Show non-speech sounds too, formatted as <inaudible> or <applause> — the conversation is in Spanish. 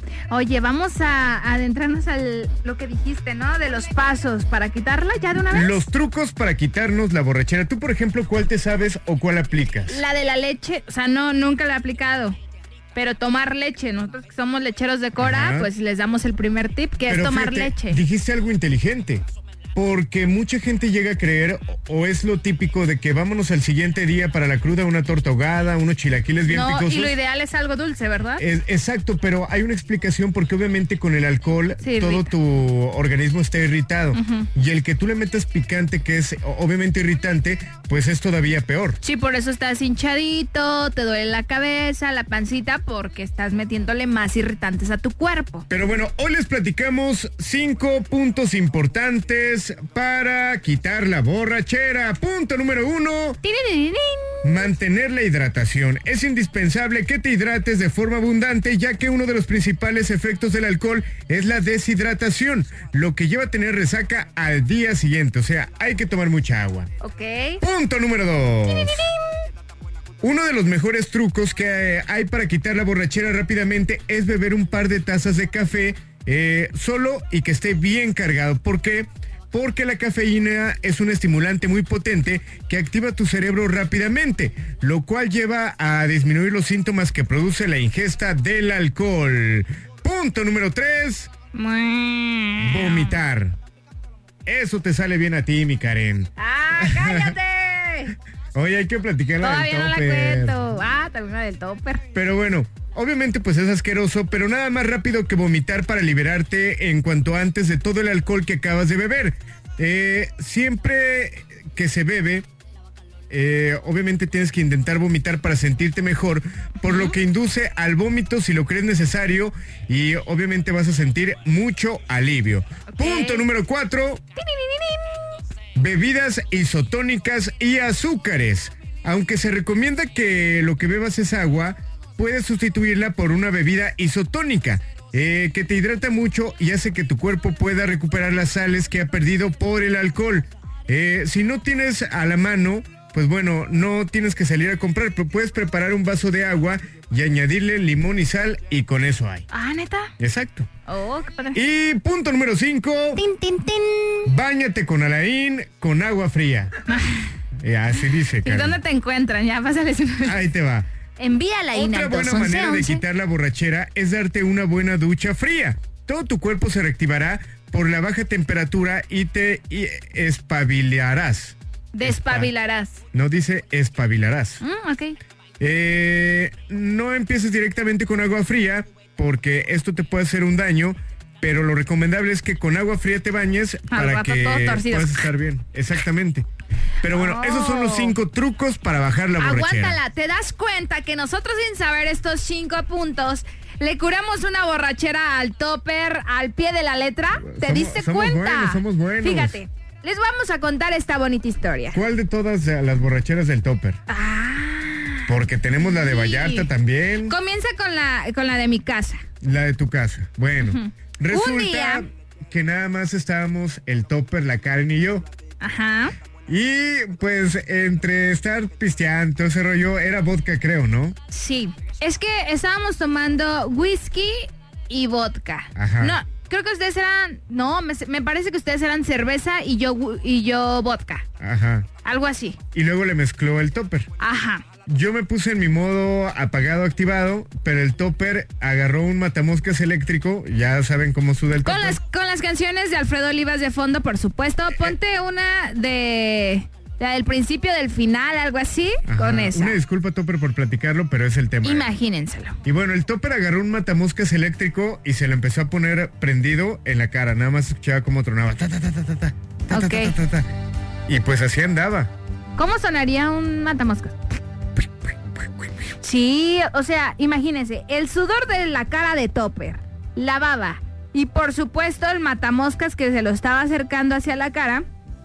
Oye, vamos a adentrarnos al lo que dijiste, ¿no? De los pasos para quitarla ya de una vez. Los trucos para quitarnos la borrachera. Tú, por ejemplo, ¿cuál te sabes o cuál aplicas? La de la leche, o sea, no, nunca la he aplicado. Pero tomar leche, nosotros que somos lecheros de Cora, Ajá. pues les damos el primer tip, que es Pero tomar fíjate, leche. Dijiste algo inteligente. porque mucha gente llega a creer o es lo típico de que vámonos al siguiente día para la cruda, una torta ahogada, unos chilaquiles bien No, picosos. y lo ideal es algo dulce, ¿verdad? Es- exacto, pero hay una explicación porque obviamente con el alcohol Sí, todo irrita. tu organismo está irritado Ujú. y el que tú le metas picante que es o- obviamente irritante, pues es todavía peor. Sí, por eso estás hinchadito, te duele la cabeza, la pancita, porque estás metiéndole más irritantes a tu cuerpo. Pero bueno, hoy les platicamos cinco puntos importantes para quitar la borrachera. Punto número uno. Mantener la hidratación. Es indispensable que te hidrates de forma abundante ya que uno de los principales efectos del alcohol es la deshidratación, lo que lleva a tener resaca al día siguiente. O sea, hay que tomar mucha agua. ¿Ok? Punto número dos. Uno de los mejores trucos que eh, hay para quitar la borrachera rápidamente es beber un par de tazas de café eh, solo y que esté bien cargado. ¿Por qué? Porque la cafeína es un estimulante muy potente que activa tu cerebro rápidamente, lo cual lleva a disminuir los síntomas que produce la ingesta del alcohol. Punto número 3. Vomitar. Eso te sale bien a ti, mi Karen. ¡Ah, cállate! Hoy hay que platicar <laughs> la del Todavía no la topper. cuento. Ah, también la del topper. Pero bueno, obviamente pues es asqueroso, pero nada más rápido que vomitar para liberarte en cuanto antes de todo el alcohol que acabas de beber. Eh, siempre que se bebe, eh, obviamente tienes que intentar vomitar para sentirte mejor, por lo que induce al vómito si lo crees necesario y obviamente vas a sentir mucho alivio. Punto número cuatro. Bebidas isotónicas y azúcares. Aunque se recomienda que lo que bebas es agua, puedes sustituirla por una bebida isotónica, eh, que te hidrata mucho y hace que tu cuerpo pueda recuperar las sales que ha perdido por el alcohol. Eh, si no tienes a la mano, pues bueno, no tienes que salir a comprar, pero puedes preparar un vaso de agua y añadirle limón y sal y con eso hay. Ah, neta. Exacto. Oh, qué padre. Y punto número 5. Báñate con Alain con agua <laughs> fría. Y así dice, ¿Y Karen. dónde te encuentran? Ya, pásales. Ahí te va. Envía la Otra INA al buena 211. manera de quitar la borrachera es darte una buena ducha fría. Todo tu cuerpo se reactivará por la baja temperatura y te y espabilarás. Despabilarás. No dice espabilarás. Mm, ok. Eh, no empieces directamente con agua fría porque esto te puede hacer un daño, pero lo recomendable es que con agua fría te bañes Al para rato que todo puedas torcido. estar bien. Exactamente. Pero bueno, Oh. esos son los cinco trucos para bajar la borrachera. Aguántala, te das cuenta que nosotros sin saber estos cinco puntos le curamos una borrachera al topper al pie de la letra. ¿Te Somos- diste somos cuenta? buenos, somos buenos. Fíjate, les vamos a contar esta bonita historia. ¿Cuál de todas eh, las borracheras del topper? Porque tenemos la de sí. Vallarta también, Comienza con la, con la de mi casa. la de tu casa. Bueno, Ujú. Un resulta día- que nada más estábamos el topper, la Karen y yo. Ajá. Y pues entre estar pisteando, todo ese rollo, era vodka creo, ¿no? Sí. Es que estábamos tomando whisky y vodka. Ajá. No, creo que ustedes eran. No, me, me parece que ustedes eran cerveza y yo, wu- y yo vodka. Ajá. Algo así. Y luego le mezcló el topper. Ajá. Yo me puse en mi modo apagado activado, pero el topper agarró un matamoscas eléctrico, ya saben cómo suda el Con topper. las, con las canciones de Alfredo Olivas de fondo, por supuesto. Eh, Ponte una de. La del principio del final, algo así. Ajá. Con esa. Una disculpa topper por platicarlo, pero es el tema. Imagínenselo. Y bueno, el topper agarró un matamoscas eléctrico y se lo empezó a poner prendido en la cara. Nada más escuchaba cómo tronaba. ta, ta, ta, ta, ta, ta, ta, ta, Ok. ta, ta. Y pues así andaba. ¿Cómo sonaría un matamoscas? Sí, o sea, imagínense, el sudor de la cara de Topper, la baba y por supuesto el matamoscas que se lo estaba acercando hacia la cara,